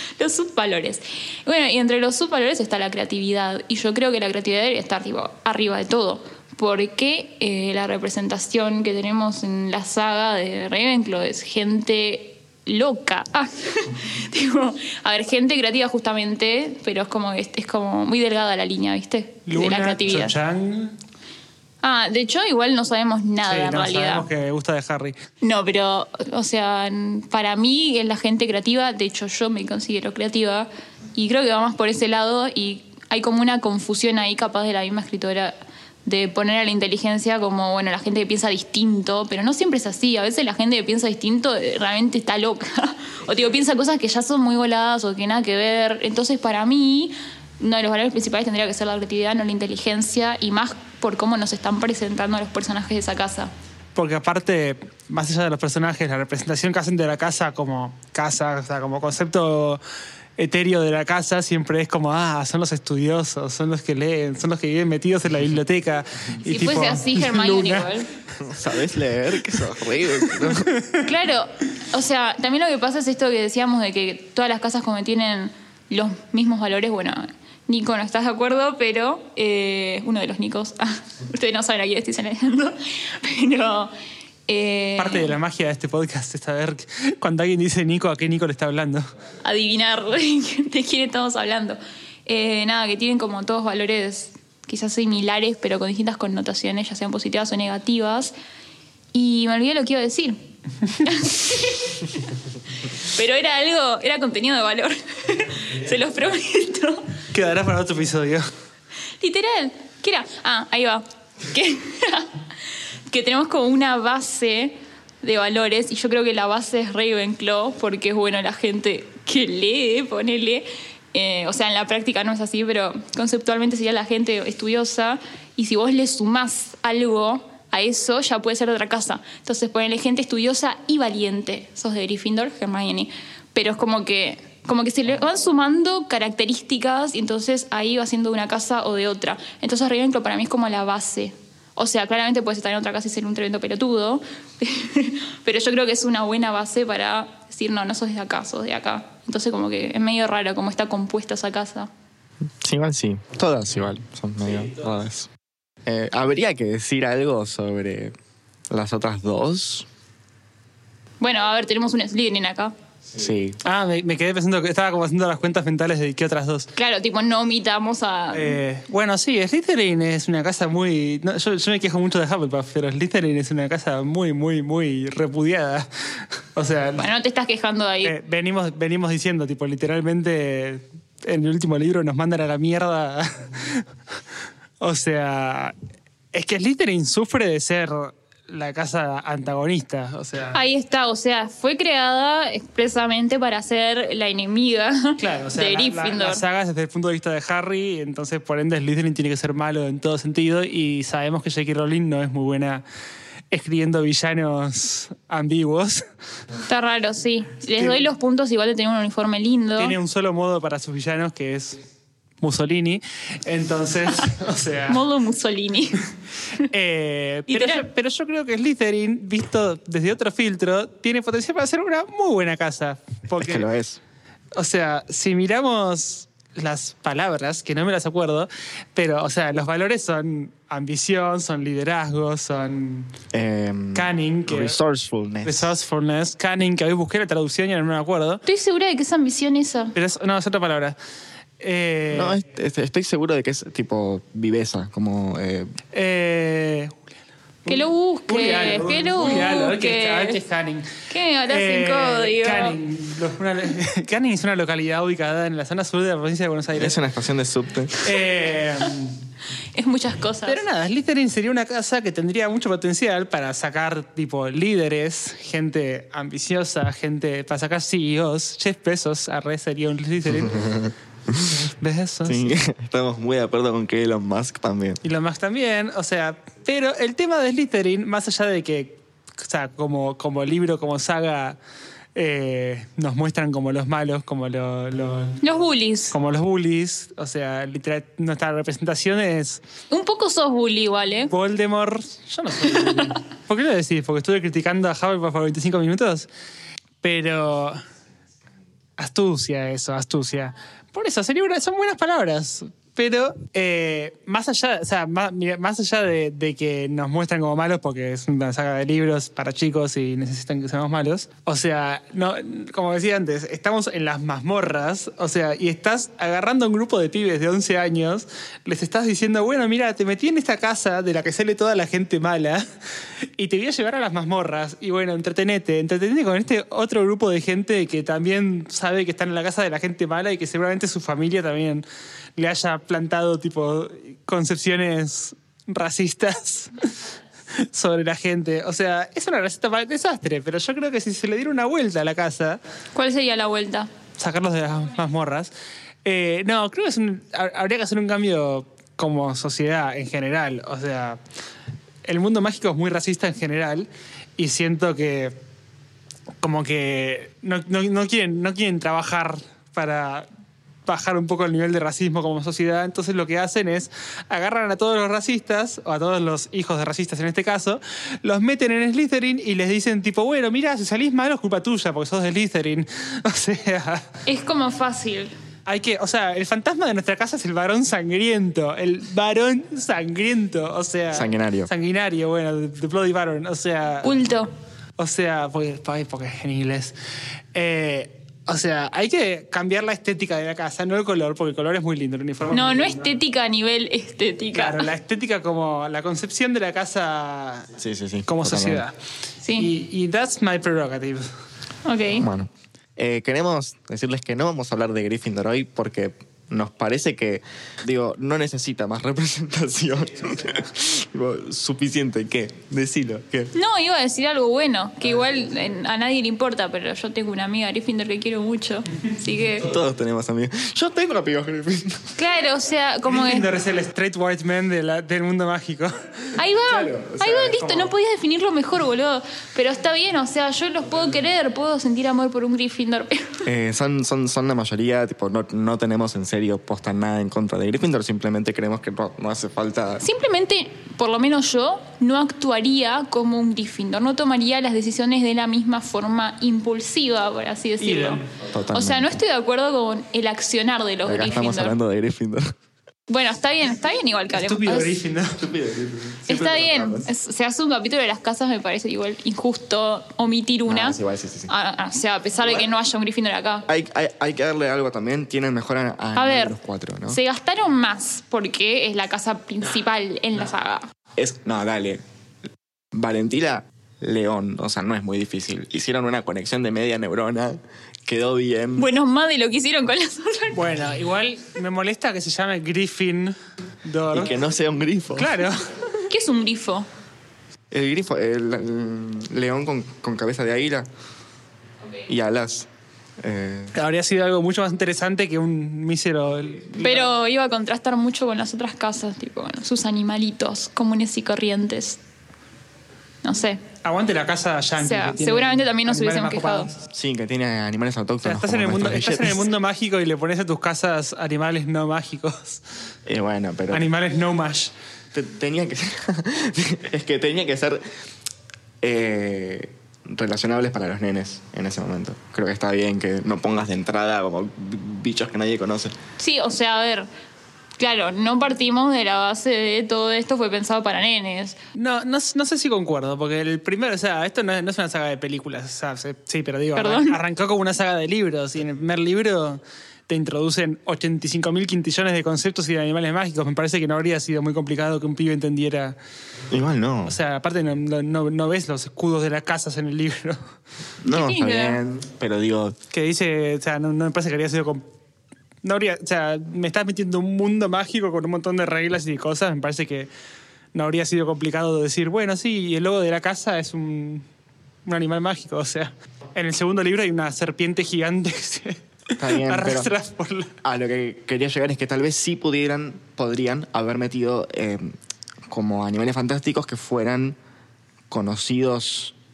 los subvalores. Bueno, y entre los subvalores está la creatividad. Y yo creo que la creatividad debería estar tipo, arriba de todo. Porque eh, la representación que tenemos en la saga de Ravenclaw es gente loca. Ah, tipo, a ver, gente creativa justamente, pero es como, es, es como muy delgada la línea, ¿viste? de la Luna, creatividad. Cho-Chang. Ah, de hecho, igual no sabemos nada Sí, en no, realidad. sabemos que gusta de Harry. No, pero, o sea, n- para mí es la gente creativa, de hecho yo me considero creativa y creo que va más por ese lado y hay como una confusión ahí capaz de la misma escritora de poner a la inteligencia como, bueno, la gente que piensa distinto, pero no siempre es así, a veces la gente que piensa distinto eh, realmente está loca, o digo, piensa cosas que ya son muy voladas o que nada que ver, entonces para mí uno de los valores principales tendría que ser la creatividad, no la inteligencia, y más por cómo nos están presentando a los personajes de esa casa. Porque aparte, más allá de los personajes, la representación que hacen de la casa como casa, o sea, como concepto etéreo de la casa, siempre es como, ah, son los estudiosos, son los que leen, son los que viven metidos en la biblioteca. Si fuese así, Hermione Luna. igual. ¿Sabes leer? Que sos horrible. Claro, o sea, también lo que pasa es esto que decíamos de que todas las casas como tienen los mismos valores. Bueno, Nico, no estás de acuerdo, pero eh, uno de los Nicos. Ah, ustedes no saben a quién estoy señalando, pero. eh, Parte de la magia de este podcast es saber cuando alguien dice Nico, a qué Nico le está hablando. adivinar de quién estamos hablando. Eh, nada, que tienen como todos valores quizás similares, pero con distintas connotaciones, ya sean positivas o negativas. Y me olvidé lo que iba a decir. pero era algo, era contenido de valor. Se los prometo. Quedará para otro episodio. Literal. ¿Qué era? Ah, ahí va. Que, que tenemos como una base de valores y yo creo que la base es Ravenclaw porque es bueno la gente que lee, ponele. Eh, o sea, en la práctica no es así, pero conceptualmente sería la gente estudiosa y si vos le sumás algo a eso, ya puede ser otra casa. Entonces ponele gente estudiosa y valiente. Sos de Gryffindor, Hermione. Pero es como que, como que se le van sumando características y entonces ahí va siendo de una casa o de otra. Entonces Ravenclaw para mí es como la base. O sea, claramente puedes estar en otra casa y ser un tremendo pelotudo, pero yo creo que es una buena base para decir, no, no sos de acá, sos de acá. Entonces como que es medio raro cómo está compuesta esa casa. Sí, igual sí. Todas igual. Son medio. todas. Eh, Habría que decir algo sobre las otras dos. Bueno, a ver, tenemos un Slytherin acá. Sí. Ah, me, me quedé pensando que estaba como haciendo las cuentas mentales de qué otras dos. Claro, tipo, no omitamos a... Eh, bueno, sí, Slytherin es una casa muy... no, yo, yo me quejo mucho de Hufflepuff, pero Slytherin es una casa muy, muy, muy repudiada. O sea, Bueno, no te estás quejando de ahí. eh, venimos, venimos diciendo, tipo, literalmente en el último libro nos mandan a la mierda. o sea, es que Slytherin sufre de ser la casa antagonista. O sea, Ahí está, o sea, fue creada expresamente para ser la enemiga Claro, o sea, de la- la, Gryffindor. la saga es desde el punto de vista de Harry, entonces por ende Slytherin tiene que ser malo en todo sentido y sabemos que J.K. Rowling no es muy buena escribiendo villanos ambiguos. Está raro, sí. Les doy los puntos igual de tener un uniforme lindo. Tiene un solo modo para sus villanos que es Mussolini. Entonces, o sea. Modo Mussolini. eh, pero, Literal. yo, pero yo creo que Slytherin, visto desde otro filtro, tiene potencial para ser una muy buena casa. Porque, Es que lo es. o sea, si miramos las palabras, que no me las acuerdo, pero, o sea, los valores son ambición, son liderazgo, son Em, Canning, que- Resourcefulness. resourcefulness, canning, que hoy busqué la traducción y no me acuerdo. Estoy segura de que es ambición esa. Pero es, no, es otra palabra. Eh, no, es- es- estoy seguro de que es tipo viveza, como eh, eh, Que lo busque, googlealo, que lo googlealo, a ver qué- a ver qué busque. es Canning. ¿Qué hablas Eh, sin código? Canning, lo- una- Canning es una localidad ubicada en la zona sur de la provincia de Buenos es Aires. una estación de subte. Eh, Es muchas cosas. pero nada, Slytherin sería una casa que tendría mucho potencial para sacar tipo líderes, gente ambiciosa, gente para sacar CEOs. Jeff Bezos, arre sería un Slytherin. Jeff Bezos. Sí, estamos muy de acuerdo con que Elon Musk también. Y los más también, o sea, pero el tema de Slytherin, más allá de que, o sea, como, como libro, como saga, eh, nos muestran como los malos, como, lo- lo- Los bullies. como los bullies, o sea, literal, nuestra representación es Un poco sos bully igual, ¿eh? Voldemort. Yo no soy bully. ¿Por qué lo decís? Porque estuve criticando a Hufflepuff por 25 minutos. Pero. Astucia, eso, astucia. Por eso, sería una- son buenas palabras. Pero eh, más allá, o sea, más, mira, más allá de, de que nos muestran como malos, porque es una saga de libros para chicos y necesitan que seamos malos, o sea, no, como decía antes, estamos en las mazmorras, o sea, y estás agarrando a un grupo de pibes de 11 años, les estás diciendo, bueno, mira, te metí en esta casa de la que sale toda la gente mala y te voy a llevar a las mazmorras y bueno, entretenete, entretenete con este otro grupo de gente que también sabe que están en la casa de la gente mala y que seguramente su familia también le haya plantado tipo concepciones racistas sobre la gente. O sea, es una receta para el desastre, pero yo creo que si se le diera una vuelta a la casa, ¿Cuál sería la vuelta? sacarlos de las mazmorras. Eh, no, creo que es un- ha- habría que hacer un cambio como sociedad en general. O sea, el mundo mágico es muy racista en general y siento que como que no, no- no quieren, no quieren trabajar para bajar un poco el nivel de racismo como sociedad, entonces lo que hacen es agarran a todos los racistas, o a todos los hijos de racistas en este caso, los meten en Slytherin y les dicen tipo, bueno, mira, si salís malo es culpa tuya porque sos de Slytherin. O sea, Es como fácil. hay que, o sea, el fantasma de nuestra casa es el varón sangriento, el varón sangriento, o sea... Sanguinario. Sanguinario, bueno, the, the bloody baron, o sea... Culto. O sea, porque, ay, porque es en inglés. Eh, o sea, hay que cambiar la estética de la casa, no el color, porque el color es muy lindo, el uniforme. No, es muy no lindo. estética a nivel estética. Claro, la estética como la concepción de la casa Sí, sí, sí. como totalmente. sociedad. Sí. Y, y that's my prerogative. Ok. Bueno, eh, queremos decirles que no vamos a hablar de Gryffindor hoy porque nos parece que, digo, no necesita más representación. Tipo, Suficiente, ¿qué? Decilo, ¿qué? No, iba a decir algo bueno, que igual en- a nadie le importa, pero yo tengo una amiga Gryffindor que quiero mucho. Así que. Todos tenemos amigos. Yo tengo amigos Gryffindor. Claro, o sea, como que. Gryffindor es el straight white man de la- del mundo mágico. Ahí va, Claro, o sea, ahí va, es listo, como- no podías definirlo mejor, boludo. Pero está bien, o sea, yo los puedo querer, puedo sentir amor por un Gryffindor. Eh, son, son, son la mayoría, tipo, no, no tenemos en serio posta nada en contra de Gryffindor, simplemente creemos que no, no hace falta. Simplemente, por lo menos yo, no actuaría como un Gryffindor, no tomaría las decisiones de la misma forma impulsiva, por así decirlo. Idem. Totalmente. O sea, no estoy de acuerdo con el accionar de los Acá estamos Gryffindor. hablando de Gryffindor. Bueno, está bien, está bien igual que hablemos. Estúpido Es- Gryffindor. Está bien, es- se hace un capítulo de las casas, me parece igual injusto omitir una. Ah, sí, igual, sí, sí, sí. Ah, ah, o sea, a pesar de que no haya un Gryffindor acá. Hay, hay, hay que darle algo también, tienen mejor a, a A ver, los cuatro, Ah, ¿no? se gastaron más porque es la casa principal en la saga. Es, no, dale. Valentina León, o sea, no es muy difícil. Hicieron una conexión de media neurona, quedó bien. Bueno, más de lo que hicieron con las otras. Bueno, igual me molesta que se llame Gryffindor. Y que no sea un grifo. Claro. ¿Qué es un grifo? El grifo, el, el león con, con cabeza de águila y alas. Eh, Habría sido algo mucho más interesante que un mísero. Pero iba a contrastar mucho con las otras casas, tipo, bueno, sus animalitos comunes y corrientes. No sé. Aguante la casa yankee. O sea, que tiene seguramente también nos animales hubiésemos más quejado. copados. Sí, que tiene animales O sea, autóctonos. estás, en como el mundo, nuestros estás en el billetes. mundo mágico y le pones a tus casas animales no mágicos. Eh, bueno, pero. Animales no mash. te- tenía que ser. es que tenía que ser. eh, relacionables para los nenes en ese momento. Creo que está bien que no pongas de entrada como bichos que nadie conoce. Sí, o sea, a ver. Claro, no partimos de la base de todo esto fue pensado para nenes. No, no, no sé si concuerdo, porque el primero, o sea, esto no, no es una saga de películas, o sea, se- sí, pero digo, arran- Perdón. arrancó como una saga de libros y en el primer libro te introducen 85.000 quintillones de conceptos y de animales mágicos. Me parece que no habría sido muy complicado que un pibe entendiera. Igual no. O sea, aparte no, no- no ves los escudos de las casas en el libro, no, ¿qué está tiene que ver? bien. Pero digo, que dice, o sea, no, no me parece que habría sido... com- No habría, o sea, me estás metiendo un mundo mágico con un montón de reglas y cosas, me parece que no habría sido complicado decir, bueno, sí, el logo de la casa es un, un animal mágico, o sea. En el segundo libro hay una serpiente gigante que se Está bien, pero- arrastra por la... A lo que quería llegar es que tal vez sí pudieran, podrían haber metido eh, como animales fantásticos que fueran conocidos